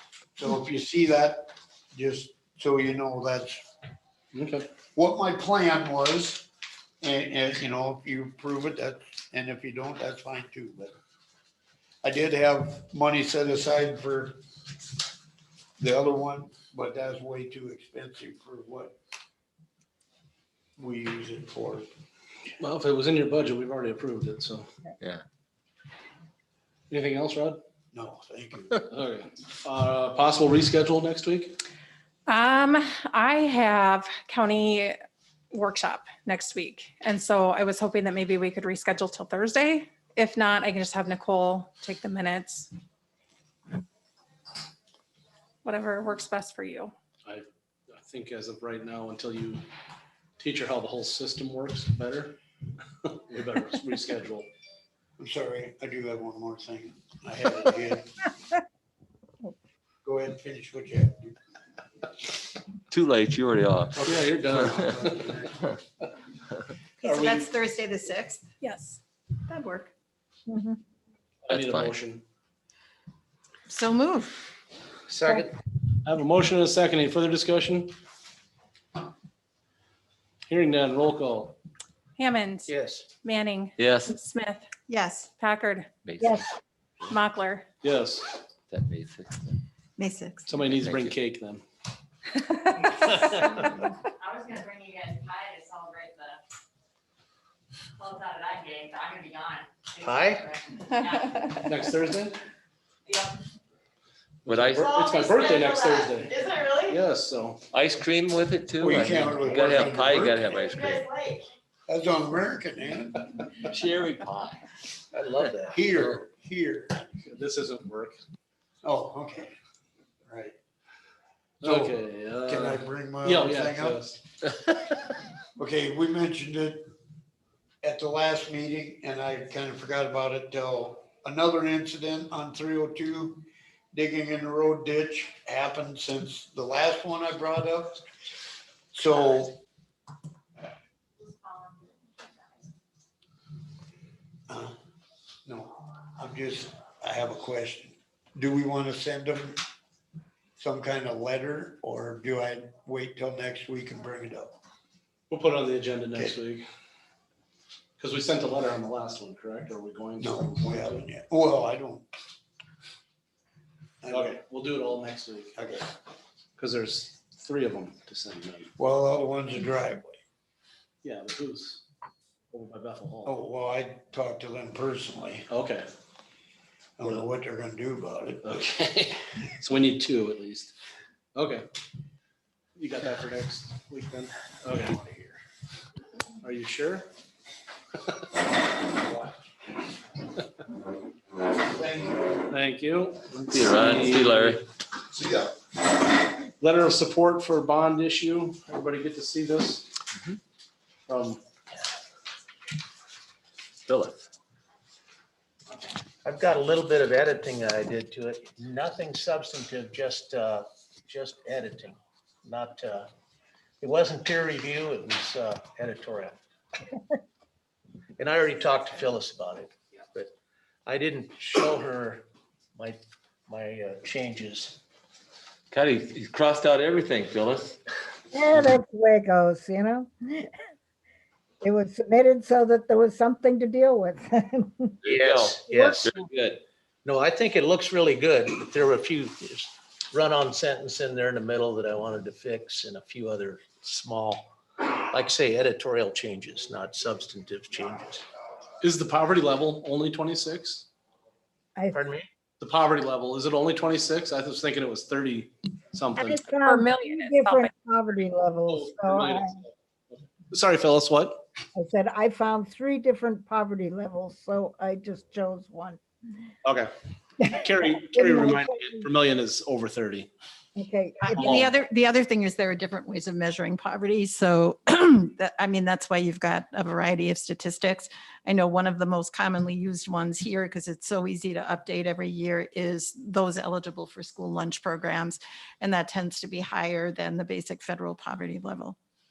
So if you see that, just so you know, that's Okay. what my plan was. And, and, you know, if you approve it, that, and if you don't, that's fine too, but I did have money set aside for the other one, but that's way too expensive for what we use it for. Well, if it was in your budget, we've already approved it, so. Yeah. Anything else, Rod? No, thank you. Okay. Uh, possible reschedule next week? Um, I have county workshop next week. And so I was hoping that maybe we could reschedule till Thursday. If not, I can just have Nicole take the minutes. Whatever works best for you. I think as of right now, until you teach her how the whole system works better, we better reschedule. I'm sorry, I do have one more thing. I had it again. Go ahead and finish what you have. to do. Too late, you already off. Oh, yeah, you're done. Okay, Are so we- that's Thursday, the sixth. Yes. That'd work. I need That's a fine. motion. So move. Second. I have a motion and a second. Any further discussion? Hearing none, roll call. Hammond. Yes. Manning. Yes. Smith. Yes, Packard. Basic, Yes, Mockler. Yes. that basic. May sixth. Somebody needs Thank to bring you. cake then. I was gonna bring you guys pie to celebrate the close out of that game, but I'm gonna be gone. Pie? Next Thursday? Would I, It's my birthday next Thursday. Is it really? Yes, so. ice cream with it too? Well, you I mean, can't really you Gotta work have on pie, you work. gotta have ice cream. That's on American, man. Cherry pie. I love that. Here, here. This isn't work. Oh, okay. Right. So Okay. Oh, can I uh, bring my Yeah, other yeah. thing up? yes. Okay, we mentioned it at the last meeting and I kind of forgot about it till another incident on three oh two. Digging in the road ditch happened since the last one I brought up. So, uh, no, I'm just, I have a question. Do we want to send them some kind of letter or do I wait till next week and bring it up? We'll put it on the agenda next week. Because we sent a letter on the last one, correct? Are we going to? No, we haven't yet. Well, I don't. I don't- Okay, we'll do it all next week. Okay. Because there's three of them to send in. Well, the other one's a driveway. Yeah, the booths over by Bethel Hall. Oh, well, I talked to them personally. Okay, I don't know what they're gonna do about it. okay. So we need two at least. Okay. You got that for next week then? Okay. Are you sure? Thank you. Thank you. See you, Ryan. See you, Larry. So, yeah, Letter of support for bond issue. Everybody get to see this? Um, From Phillips. I've got a little bit of editing that I did to it. Nothing substantive, just, uh, just editing, not, uh, it wasn't peer review, it was, uh, editorial. And I already talked to Phyllis about it, but I didn't show her my, my uh, changes. God, he, he's crossed out everything, Phyllis. yeah, that's the way it goes, you know? It was submitted so that there was something to deal with. There you go. Yes. Very good. No, I think it looks really good, but there were a few just run-on sentence in there in the middle that I wanted to fix and a few other small, like I say, editorial changes, not substantive changes. Is the poverty level only twenty-six? I Pardon me? The poverty level, is it only twenty-six? I was thinking it was thirty something. Or found million. is different something. poverty Oh, levels. So I Sorry, Phyllis, what? I said, I found three different poverty levels, so I just chose one. Okay. Carrie, Carrie reminded me, per million is over thirty. Okay. And it- the other, the other thing is there are different ways of measuring poverty. So that, I mean, that's why you've got a variety of statistics. I know one of the most commonly used ones here, because it's so easy to update every year, is those eligible for school lunch programs. And that tends to be higher than the basic federal poverty level.